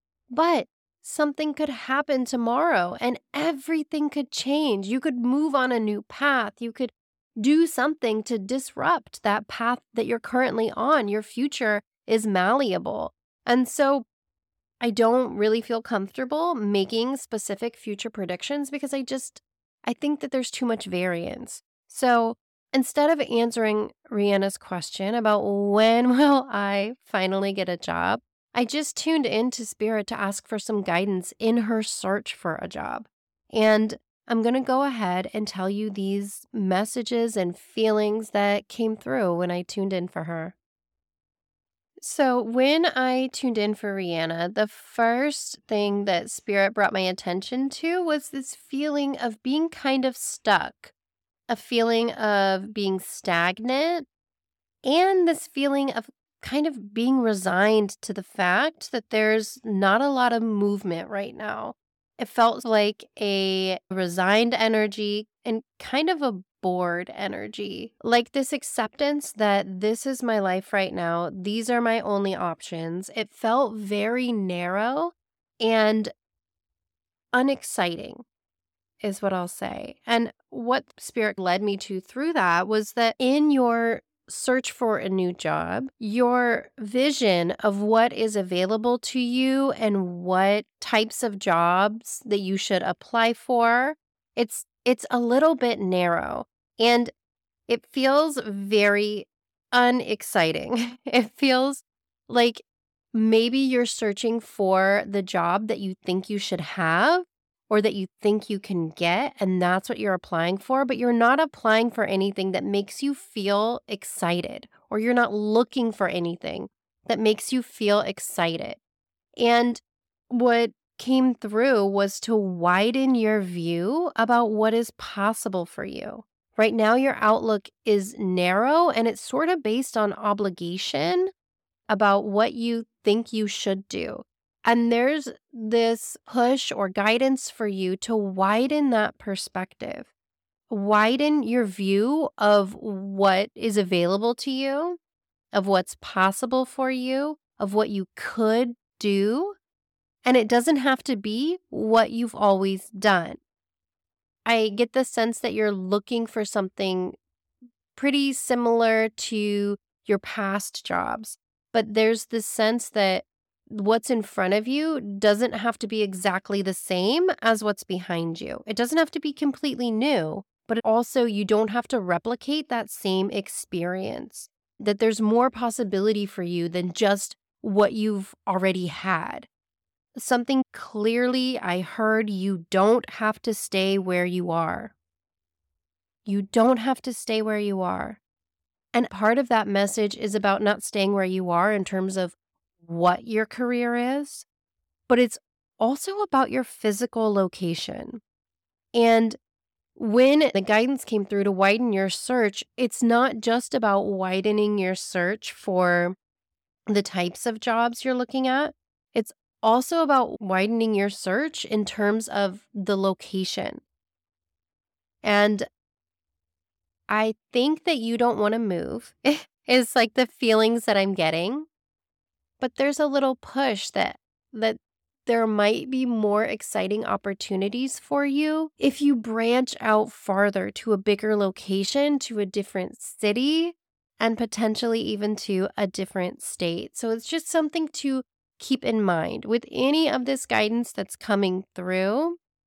But something could happen tomorrow and everything could change. You could move on a new path. You could do something to disrupt that path that you're currently on. Your future is malleable. And so I don't really feel comfortable making specific future predictions because I just I think that there's too much variance. So instead of answering Rhianna's question about when will I finally get a job, I just tuned into Spirit to ask for some guidance in her search for a job. And I'm going to go ahead and tell you these messages and feelings that came through when I tuned in for her. So, when I tuned in for Rhianna, the first thing that Spirit brought my attention to was this feeling of being kind of stuck, a feeling of being stagnant, and this feeling of kind of being resigned to the fact that there's not a lot of movement right now. It felt like a resigned energy and kind of a bored energy. Like this acceptance that this is my life right now, these are my only options. It felt very narrow and unexciting, is what I'll say. And what Spirit led me to through that was that in your search for a new job, your vision of what is available to you and what types of jobs that you should apply for, it's it's a little bit narrow and it feels very unexciting. It feels like maybe you're searching for the job that you think you should have or that you think you can get, and that's what you're applying for, but you're not applying for anything that makes you feel excited, or you're not looking for anything that makes you feel excited. And what came through was to widen your view about what is possible for you. Right now, your outlook is narrow and it's sort of based on obligation about what you think you should do. And there's this push or guidance for you to widen that perspective, widen your view of what is available to you, of what's possible for you, of what you could do. And it doesn't have to be what you've always done. I get the sense that you're looking for something pretty similar to your past jobs, but there's this sense that what's in front of you doesn't have to be exactly the same as what's behind you. It doesn't have to be completely new, but also you don't have to replicate that same experience. That there's more possibility for you than just what you've already had. Something clearly I heard you don't have to stay where you are. You don't have to stay where you are. And part of that message is about not staying where you are in terms of what your career is, but it's also about your physical location. And when the guidance came through to widen your search, it's not just about widening your search for the types of jobs you're looking at. It's also about widening your search in terms of the location. And I think that you don't want to move. It's like the feelings that I'm getting but there's a little push that that there might be more exciting opportunities for you if you branch out farther to a bigger location, to a different city, and potentially even to a different state. So it's just something to keep in mind with any of this guidance that's coming through.